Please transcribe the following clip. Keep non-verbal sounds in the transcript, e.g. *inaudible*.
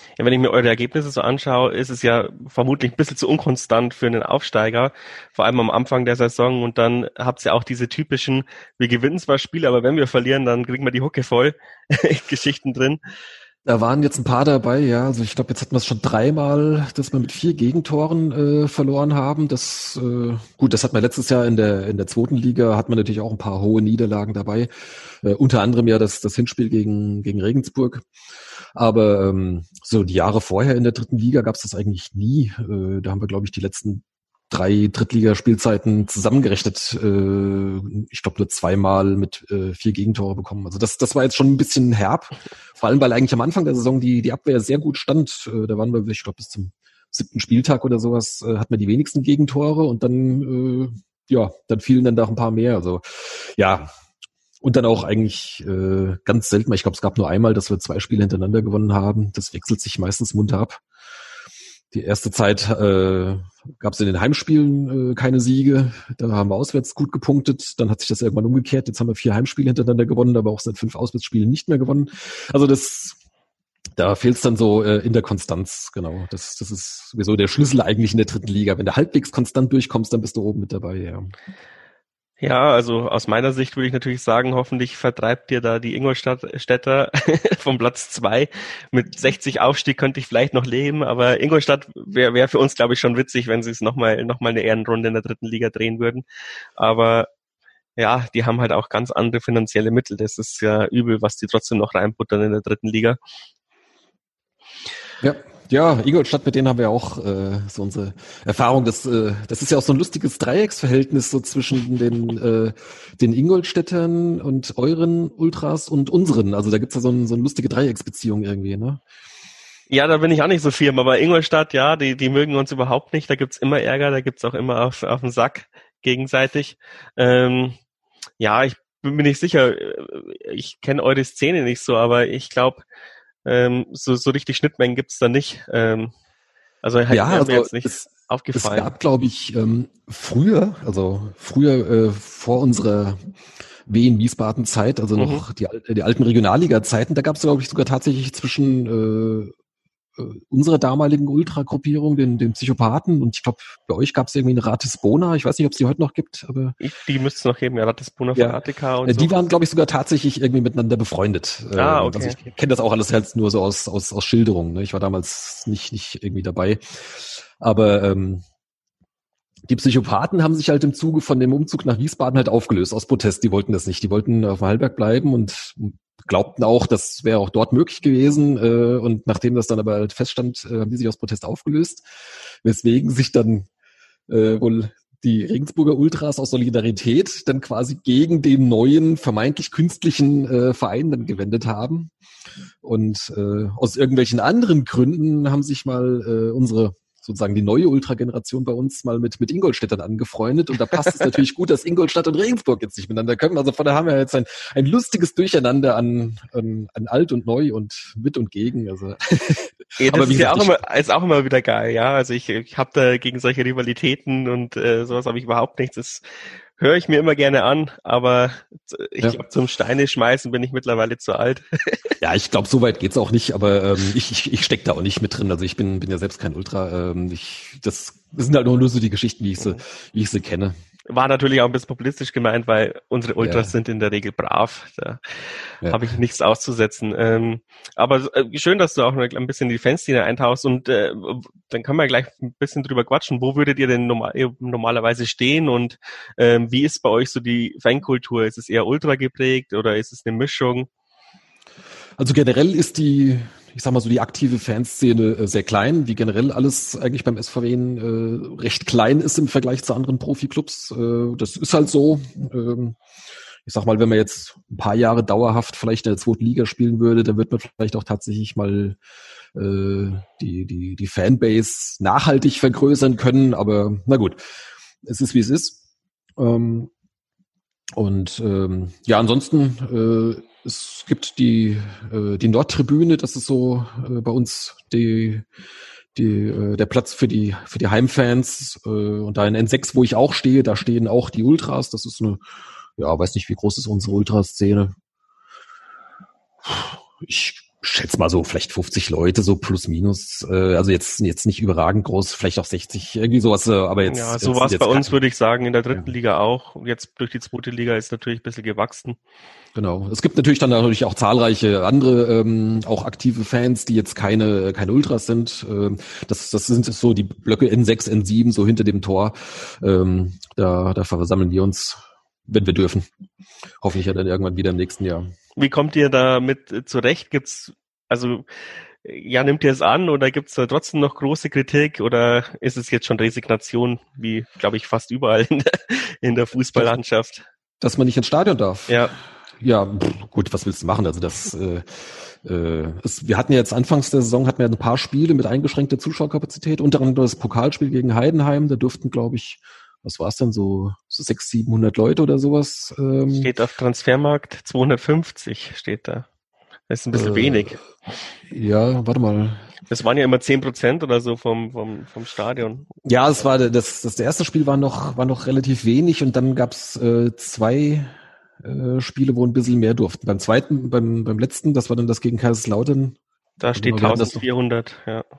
Ja, wenn ich mir eure Ergebnisse so anschaue, ist es ja vermutlich ein bisschen zu unkonstant für einen Aufsteiger, vor allem am Anfang der Saison. Und dann habt ihr auch diese typischen, wir gewinnen zwar Spiele, aber wenn wir verlieren, dann kriegen wir die Hucke voll *laughs* Geschichten drin. Da waren jetzt ein paar dabei, ja. Also ich glaube, jetzt hatten wir es schon dreimal, dass wir mit vier Gegentoren äh, verloren haben. Das äh, gut, das hat man letztes Jahr in der in der zweiten Liga hat man natürlich auch ein paar hohe Niederlagen dabei. Äh, unter anderem ja das das Hinspiel gegen gegen Regensburg. Aber ähm, so die Jahre vorher in der dritten Liga gab es das eigentlich nie. Äh, da haben wir, glaube ich, die letzten drei Drittligaspielzeiten zusammengerechnet, äh, ich glaube nur zweimal mit äh, vier Gegentore bekommen. Also das, das war jetzt schon ein bisschen herb, vor allem weil eigentlich am Anfang der Saison die, die Abwehr sehr gut stand. Äh, da waren wir, ich glaube, bis zum siebten Spieltag oder sowas äh, hatten wir die wenigsten Gegentore und dann, äh, ja, dann fielen dann da ein paar mehr. Also ja, und dann auch eigentlich äh, ganz selten, ich glaube, es gab nur einmal, dass wir zwei Spiele hintereinander gewonnen haben. Das wechselt sich meistens munter ab. Die erste Zeit äh, gab es in den Heimspielen äh, keine Siege. Da haben wir auswärts gut gepunktet. Dann hat sich das irgendwann umgekehrt. Jetzt haben wir vier Heimspiele hintereinander gewonnen, aber auch seit fünf Auswärtsspielen nicht mehr gewonnen. Also das, da fehlt es dann so äh, in der Konstanz. Genau, das, das ist sowieso der Schlüssel eigentlich in der dritten Liga. Wenn du halbwegs konstant durchkommst, dann bist du oben mit dabei. Ja. Ja, also aus meiner Sicht würde ich natürlich sagen, hoffentlich vertreibt dir da die Ingolstädter *laughs* vom Platz zwei. Mit 60 Aufstieg könnte ich vielleicht noch leben, aber Ingolstadt wäre wär für uns, glaube ich, schon witzig, wenn sie es nochmal noch mal eine Ehrenrunde in der dritten Liga drehen würden. Aber ja, die haben halt auch ganz andere finanzielle Mittel. Das ist ja übel, was die trotzdem noch reinbuttern in der dritten Liga. Ja, ja, Ingolstadt, mit denen haben wir auch äh, so unsere Erfahrung. Das, äh, das ist ja auch so ein lustiges Dreiecksverhältnis so zwischen den, äh, den Ingolstädtern und euren Ultras und unseren. Also da gibt's ja so, ein, so eine lustige Dreiecksbeziehung irgendwie, ne? Ja, da bin ich auch nicht so firm, aber Ingolstadt, ja, die, die mögen uns überhaupt nicht. Da gibt's immer Ärger, da gibt's auch immer auf, auf den Sack gegenseitig. Ähm, ja, ich bin mir nicht sicher. Ich kenne eure Szene nicht so, aber ich glaube, ähm, so, so richtig Schnittmengen gibt's da nicht. Ähm, also halt ja, also jetzt nicht es, aufgefallen. Es gab, glaube ich, ähm, früher, also früher äh, vor unserer Wien Wiesbaden Zeit, also noch mhm. die, die alten Regionalliga Zeiten, da gab es glaube ich sogar tatsächlich zwischen äh, unserer damaligen Ultra-Gruppierung, den, den Psychopathen. Und ich glaube, bei euch gab es irgendwie eine Ratisbona. Ich weiß nicht, ob es die heute noch gibt, aber. Die müsste es noch geben, ja, Ratisbona ja. Fanatica und Die so. waren, glaube ich, sogar tatsächlich irgendwie miteinander befreundet. Ah, ähm, okay. Also ich kenne das auch alles halt nur so aus, aus, aus Schilderungen. Ne? Ich war damals nicht, nicht irgendwie dabei. Aber ähm, die Psychopathen haben sich halt im Zuge von dem Umzug nach Wiesbaden halt aufgelöst aus Protest. Die wollten das nicht. Die wollten auf dem Hallberg bleiben und glaubten auch, das wäre auch dort möglich gewesen. Äh, und nachdem das dann aber halt feststand, äh, haben die sich aus Protest aufgelöst, weswegen sich dann äh, wohl die Regensburger Ultras aus Solidarität dann quasi gegen den neuen, vermeintlich künstlichen äh, Verein dann gewendet haben. Und äh, aus irgendwelchen anderen Gründen haben sich mal äh, unsere sozusagen die neue Ultra-Generation bei uns mal mit, mit Ingolstädtern angefreundet. Und da passt es natürlich gut, dass Ingolstadt und Regensburg jetzt nicht miteinander können. Also von daher haben wir jetzt ein, ein lustiges Durcheinander an, an, an alt und neu und mit und gegen. Also. Ja, *laughs* das Aber ist ja auch immer, ist auch immer wieder geil, ja. Also ich, ich habe da gegen solche Rivalitäten und äh, sowas habe ich überhaupt nichts. Das höre ich mir immer gerne an, aber ich ja. glaube, zum Steine schmeißen bin ich mittlerweile zu alt. *laughs* ja, ich glaube, so weit geht's auch nicht, aber ähm, ich, ich, ich stecke da auch nicht mit drin. Also ich bin, bin ja selbst kein Ultra. Ähm, ich, das, das sind halt nur, nur so die Geschichten, wie ich sie, wie ich sie kenne. War natürlich auch ein bisschen populistisch gemeint, weil unsere Ultras ja. sind in der Regel brav. Da ja. habe ich nichts auszusetzen. Ähm, aber äh, schön, dass du auch noch ein bisschen in die Fanszene eintauchst und äh, dann können wir gleich ein bisschen drüber quatschen. Wo würdet ihr denn normal, normalerweise stehen und ähm, wie ist bei euch so die Fankultur? Ist es eher ultra geprägt oder ist es eine Mischung? Also generell ist die ich sag mal so, die aktive Fanszene äh, sehr klein, wie generell alles eigentlich beim SVW äh, recht klein ist im Vergleich zu anderen Profiklubs. Äh, das ist halt so. Ähm, ich sag mal, wenn man jetzt ein paar Jahre dauerhaft vielleicht in der zweiten Liga spielen würde, dann wird man vielleicht auch tatsächlich mal äh, die, die, die Fanbase nachhaltig vergrößern können. Aber na gut, es ist wie es ist. Ähm, und ähm, ja, ansonsten äh, es gibt die, äh, die Nordtribüne, das ist so äh, bei uns die, die, äh, der Platz für die, für die Heimfans. Äh, und da in N6, wo ich auch stehe, da stehen auch die Ultras. Das ist eine, ja, weiß nicht, wie groß ist unsere Ultraszene. Ich schätze mal so vielleicht 50 Leute, so plus minus. Äh, also jetzt jetzt nicht überragend groß, vielleicht auch 60, irgendwie sowas. Äh, aber jetzt ja, so war es bei uns, würde ich sagen, in der dritten ja. Liga auch. Jetzt durch die zweite Liga ist natürlich ein bisschen gewachsen. Genau. Es gibt natürlich dann natürlich auch zahlreiche andere, ähm, auch aktive Fans, die jetzt keine keine Ultras sind. Ähm, das das sind so die Blöcke N6, N7 so hinter dem Tor. Ähm, da da versammeln wir uns, wenn wir dürfen. Hoffentlich ja dann irgendwann wieder im nächsten Jahr. Wie kommt ihr damit zurecht? Gibt's also ja, nimmt ihr es an oder gibt es da trotzdem noch große Kritik oder ist es jetzt schon Resignation, wie glaube ich fast überall in der, in der Fußballlandschaft? Dass man nicht ins Stadion darf. Ja. Ja, gut, was willst du machen? Also das, äh, äh, es, wir hatten jetzt anfangs der Saison hatten wir ein paar Spiele mit eingeschränkter Zuschauerkapazität, unter anderem das Pokalspiel gegen Heidenheim. Da durften, glaube ich, was war es denn so, so 600, 700 Leute oder sowas. Ähm, steht auf Transfermarkt 250 steht da. Das ist ein bisschen äh, wenig. Ja, warte mal. Das waren ja immer zehn Prozent oder so vom, vom, vom Stadion. Ja, es war das, das erste Spiel war noch, war noch relativ wenig und dann gab's äh, zwei äh, Spiele, wo ein bisschen mehr durften. Beim zweiten, beim, beim letzten, das war dann das gegen Kaiserslautern. Da steht 1400, ja.